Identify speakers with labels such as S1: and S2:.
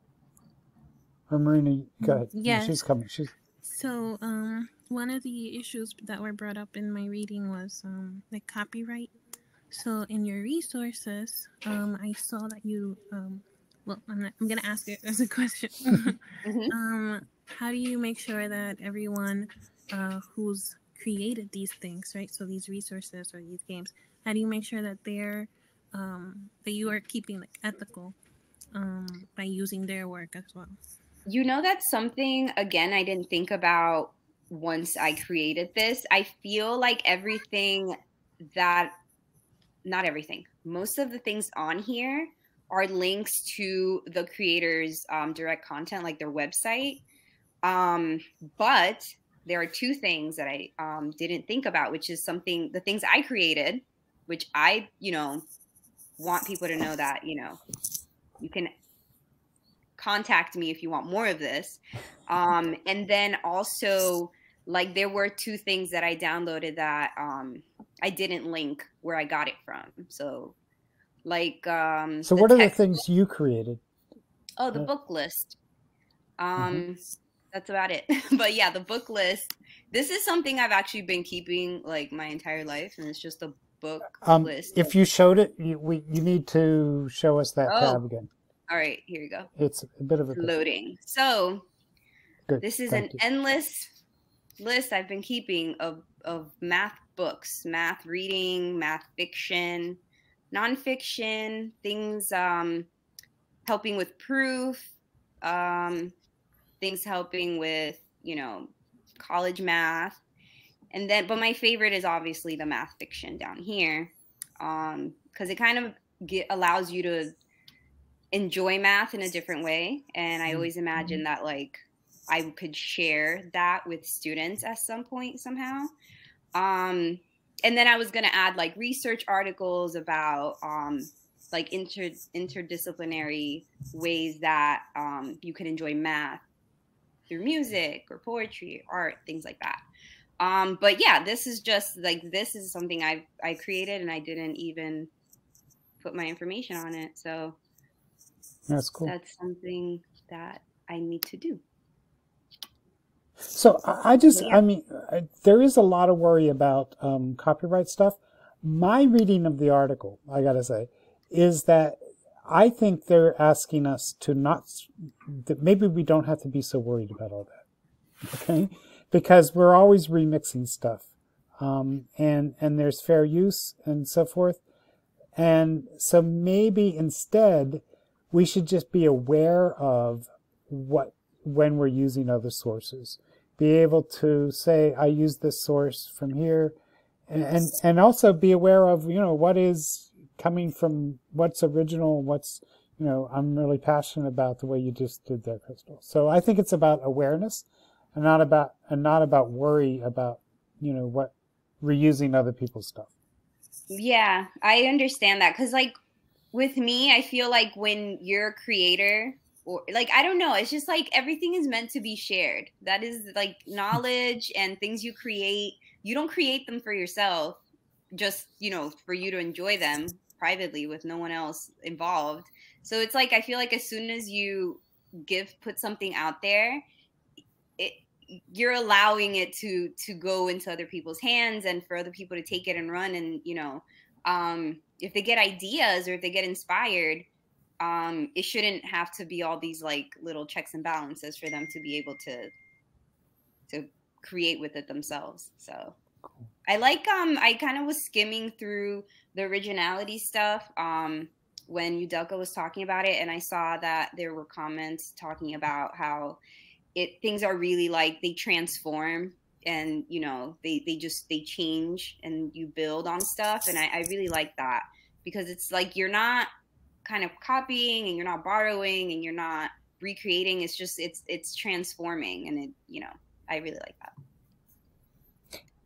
S1: Or Marina, go ahead.
S2: Yes.
S1: She's coming. She's
S2: So, um, one of the issues that were brought up in my reading was um, like copyright. So, in your resources, um, I saw that you, um, well, I'm, not, I'm gonna ask it as a question.
S3: Mhm.
S2: um, how do you make sure that everyone uh, who's created these things, right? So these resources or these games, how do you make sure that they're um, that you are keeping like ethical um, by using their work as well?
S3: You know, that's something, again, I didn't think about once I created this. I feel like everything that, not everything, most of the things on here are links to the creator's um, direct content, like their website. Um, but there are two things that I um, didn't think about, which is something, the things I created, which I, you know, want people to know that, you know, you can contact me if you want more of this. Um, and then also, like, there were two things that I downloaded that um, I didn't link where I got it from. So, like, um,
S1: so. What are the things you created?
S3: Oh, the
S1: Yeah.
S3: book list. Um, that's about it. but yeah, the book list. This is something I've actually been keeping like my entire life, and it's just a book
S1: Um,
S3: list.
S1: if you showed it, you, we you need to show us that
S3: Oh.
S1: tab again.
S3: All right, here you go.
S1: It's a bit of a
S3: Loading. So
S1: Good.
S3: this is
S1: Thank
S3: an
S1: you.
S3: endless list I've been keeping of of math books, math reading, math fiction, nonfiction, things um, helping with proof, um, things helping with you know college math, and then but my favorite is obviously the math fiction down here because it kind of get, allows you to enjoy math in a different way and i always imagine that like i could share that with students at some point somehow. Um and then i was going to add like research articles about um like inter interdisciplinary ways that um you can enjoy math through music or poetry art things like that. Um but yeah this is just like this is something i i created and i didn't even put my information on it so
S1: That's cool.
S3: that's something that I need to do.
S1: So I I just,
S3: Yeah.
S1: I mean, I, there is a lot of worry about um, copyright stuff. My reading of the article, I gotta say, is that I think they're asking us to not, that maybe we don't have to be so worried about all that, okay? Because we're always remixing stuff, um, and and there's fair use and so forth, and so maybe instead we should just be aware of what when we're using other sources. Be able to say i use this source from here. And, and and also be aware of you know what is coming from what's original what's you know i'm really passionate about the way you just did there crystal. So i think it's about awareness and not about and not about worry about you know what reusing other people's stuff.
S3: Yeah, I understand that. Because, like, with me, I feel like when you're a creator, or like, I don't know, it's just like everything is meant to be shared. That is like knowledge and things you create. You don't create them for yourself, just, you know, for you to enjoy them privately with no one else involved. So it's like, I feel like as soon as you give, put something out there, it, you're allowing it to to go into other people's hands and for other people to take it and run and you know um if they get ideas or if they get inspired um it shouldn't have to be all these like little checks and balances for them to be able to to create with it themselves. So i like um i kind of was skimming through the originality stuff um when Yudelka was talking about it and i saw that there were comments talking about how it things are really like they transform and you know they they just they change and you build on stuff and I, I really like that because it's like you're not kind of copying and you're not borrowing and you're not recreating it's just it's it's transforming and it you know i really like that